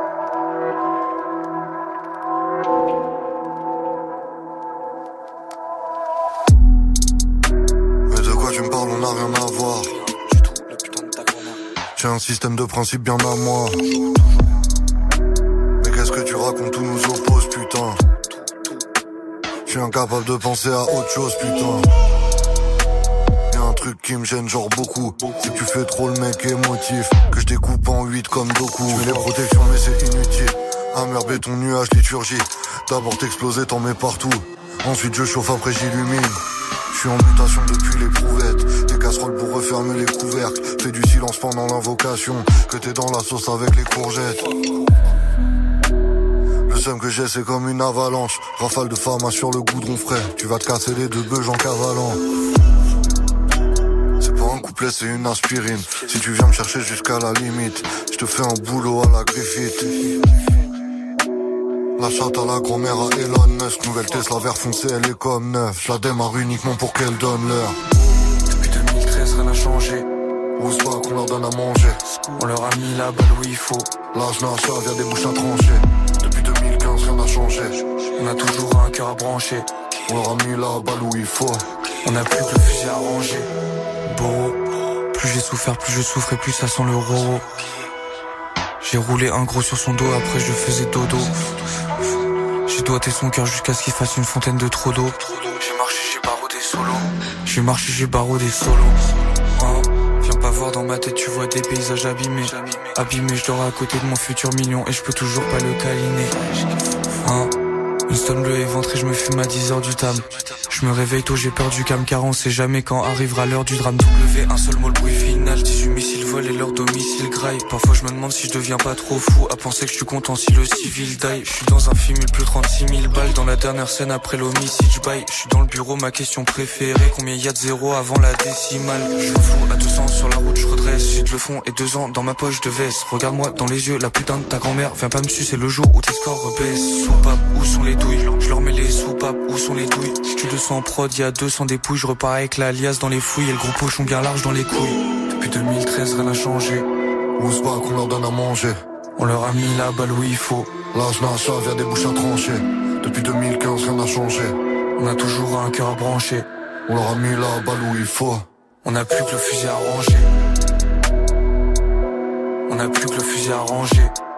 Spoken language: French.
J'ai un système de principe bien à moi. Mais qu'est-ce que tu racontes, tout nous oppose, putain. Je suis incapable de penser à autre chose, putain. Y'a un truc qui me gêne, genre beaucoup. Que tu fais trop le mec émotif. Que je découpe en 8 comme Doku. Je les protections, mais c'est inutile. Amer béton, nuage, liturgie. D'abord t'exploser, t'en mets partout. Ensuite je chauffe, après j'illumine. Je suis en mutation depuis l'éprouvette. Pour refermer les couvercles. Fais du silence pendant l'invocation. Que t'es dans la sauce avec les courgettes. Le seum que j'ai, c'est comme une avalanche. Rafale de pharma sur le goudron frais. Tu vas te casser les deux beuges en cavalant. C'est pas un couplet, c'est une aspirine. Si tu viens me chercher jusqu'à la limite, je te fais un boulot à la Griffith. La chatte à la grand-mère à Elon Musk Nouvelle Tesla vert foncé elle est comme neuf Je la démarre uniquement pour qu'elle donne l'heure Depuis 2013 rien n'a changé. Où se voit qu'on leur donne à manger. On leur a mis la balle où il faut. L'âge d'achat vient des bouches à trancher. Depuis 2015 rien n'a changé. On a toujours un cœur à brancher. On leur a mis la balle où il faut. On a plus que le fusil à ranger. Beau. Plus j'ai souffert plus je souffrais plus ça sent le J'ai roulé un gros sur son dos après je faisais dodo. J'ai doigté son cœur jusqu'à ce qu'il fasse une fontaine de trop d'eau. J'ai marché j'ai barodé solo J'ai marché j'ai barodé solo Hein, Dans ma tête, tu vois des paysages abîmés. Abîmés, je dors à côté de mon futur million et je peux toujours pas le câliner. Hein, une stone bleue éventrée, je me fume à 10h du tam. Je me réveille tôt, j'ai peur du cam car on sait jamais quand arrivera l'heure du drame. W, un seul mot, le bruit final. 18 missiles volent et leur domicile graille. Parfois je me demande si je deviens pas trop fou à penser que je suis content si le civil die. Je suis dans un film, il pleut 36 000 balles. Dans la dernière scène après l'homicide, je baille. Je suis dans le bureau, ma question préférée. Combien y a de zéro avant la décimale? Je fous à 200 sur la route, je redresse. Le fond et deux ans dans ma poche de veste. Regarde-moi dans les yeux, la putain de ta grand-mère. Viens pas me sucer le jour où tes scores rebaissent. Soupape, où sont les douilles? Je leur mets les soupapes, où sont les douilles? De en prod, y a 200 dépouilles. Je repars avec l'alias dans les fouilles et le gros pochon bien large dans les couilles. Depuis 2013, rien n'a changé. Où se voit qu'on leur donne à manger On leur a mis la balle où il faut. L'âge d'achat vient des bouches à trancher Depuis 2015 rien n'a changé On a toujours un cœur à brancher. On leur a mis la balle où il faut On a plus que le fusil à ranger. On a plus que le fusil à ranger.